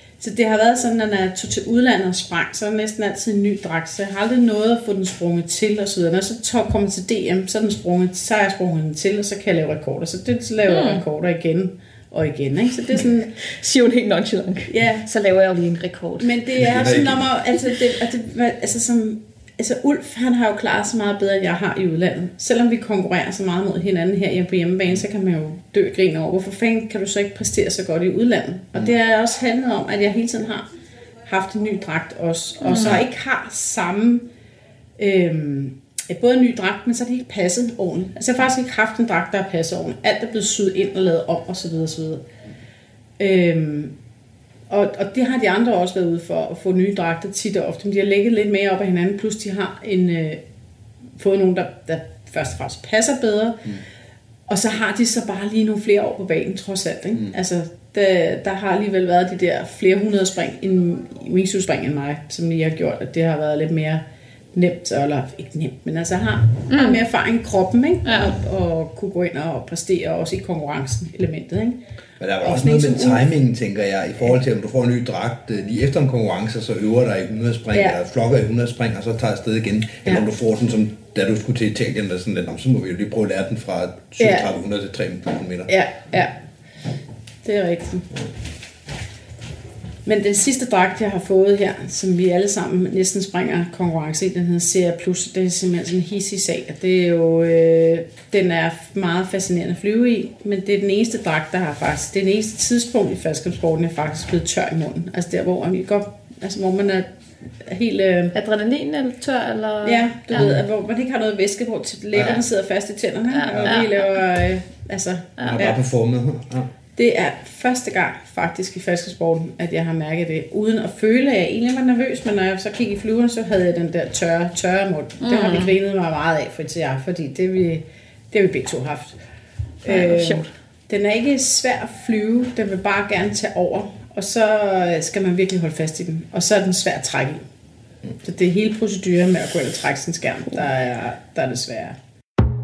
så det har været sådan, at når jeg tog til udlandet og sprang, så er næsten altid en ny dragt, så jeg har aldrig nået at få den sprunget til og så videre. Når jeg så tog, kommer til DM, så er, den sprunget, så er jeg sprunget den til, og så kan jeg lave rekorder. Så det så laver jeg rekorder igen og igen. Ikke? Så det er sådan, Siger hun helt nonchalant. ja, Så laver jeg jo lige en rekord. men det er sådan, når man, altså, det, altså, det, altså, som, altså Ulf, han har jo klaret sig meget bedre, end jeg har i udlandet. Selvom vi konkurrerer så meget mod hinanden her på hjemmebane, så kan man jo dø og grine over, hvorfor fanden kan du så ikke præstere så godt i udlandet? Og det er også handlet om, at jeg hele tiden har haft en ny dragt også, og så ikke har samme, øhm, både en ny dragt, men så har det ikke passet ordentligt. Altså jeg har faktisk ikke haft en dragt, der har passet ordentligt. Alt er blevet syet ind og lavet om, og så videre, og så videre. Øhm, og, og det har de andre også været ude for, at få nye dragter tit og ofte. Men de har lægget lidt mere op af hinanden, plus de har en, øh, fået nogen, der, der først og fremmest passer bedre. Mm. Og så har de så bare lige nogle flere år på banen, trods alt. Ikke? Mm. Altså, der, der har alligevel været de der flere hundrede spring, en wingsuit spring end mig, som lige har gjort, at det har været lidt mere nemt, eller ikke nemt, men altså har, mm. har mere erfaring i kroppen, ikke? Ja. Og, og kunne gå ind og præstere også i konkurrencen elementet, ikke? Men der er også noget med timingen, tænker jeg, i forhold til, om du får en ny dragt øh, lige efter en konkurrence, så øver dig i 100 spring, Ja. eller flokker i 100 spring, og så tager afsted igen. Eller Ja. om du får den, som da du skulle til Italien, der sådan lidt, "Nå, så må vi jo lige prøve at lære den fra 3700 til 3000 meter. Ja, ja. Det er rigtigt. Men den sidste dragt, jeg har fået her, som vi alle sammen næsten springer konkurrence i, den hedder Serie Plus, det er simpelthen sådan en hissig sag. og Det er jo, øh, den er meget fascinerende at flyve i, men det er den eneste dragt, der har faktisk, det er den eneste tidspunkt i faldskabssporten, jeg er faktisk blevet tør i munden. Altså der, hvor man, godt, altså, hvor man er helt... Øh, Adrenalin eller tør, eller... Ja, du ja. ja. ved, at hvor man ikke har noget væske, hvor læberne Ja. sidder fast i tænderne, Ja, og ja, vi laver, øh, altså, Man har bare performet. Ja. Det er første gang faktisk i falskesporten, at jeg har mærket det, uden at føle, at jeg egentlig var nervøs, men når jeg så kiggede i flyveren, så havde jeg den der tørre, tørre mund. Mm. Det har vi grinet mig meget af for til jer, fordi det, vi, det har vi begge to haft. Ej, hvor sjovt. den er ikke svær at flyve, den vil bare gerne tage over, og så skal man virkelig holde fast i den, og så er den svær at trække i. Så det er hele proceduren med at gå ind og trække sin skærm, der er, der er det svære.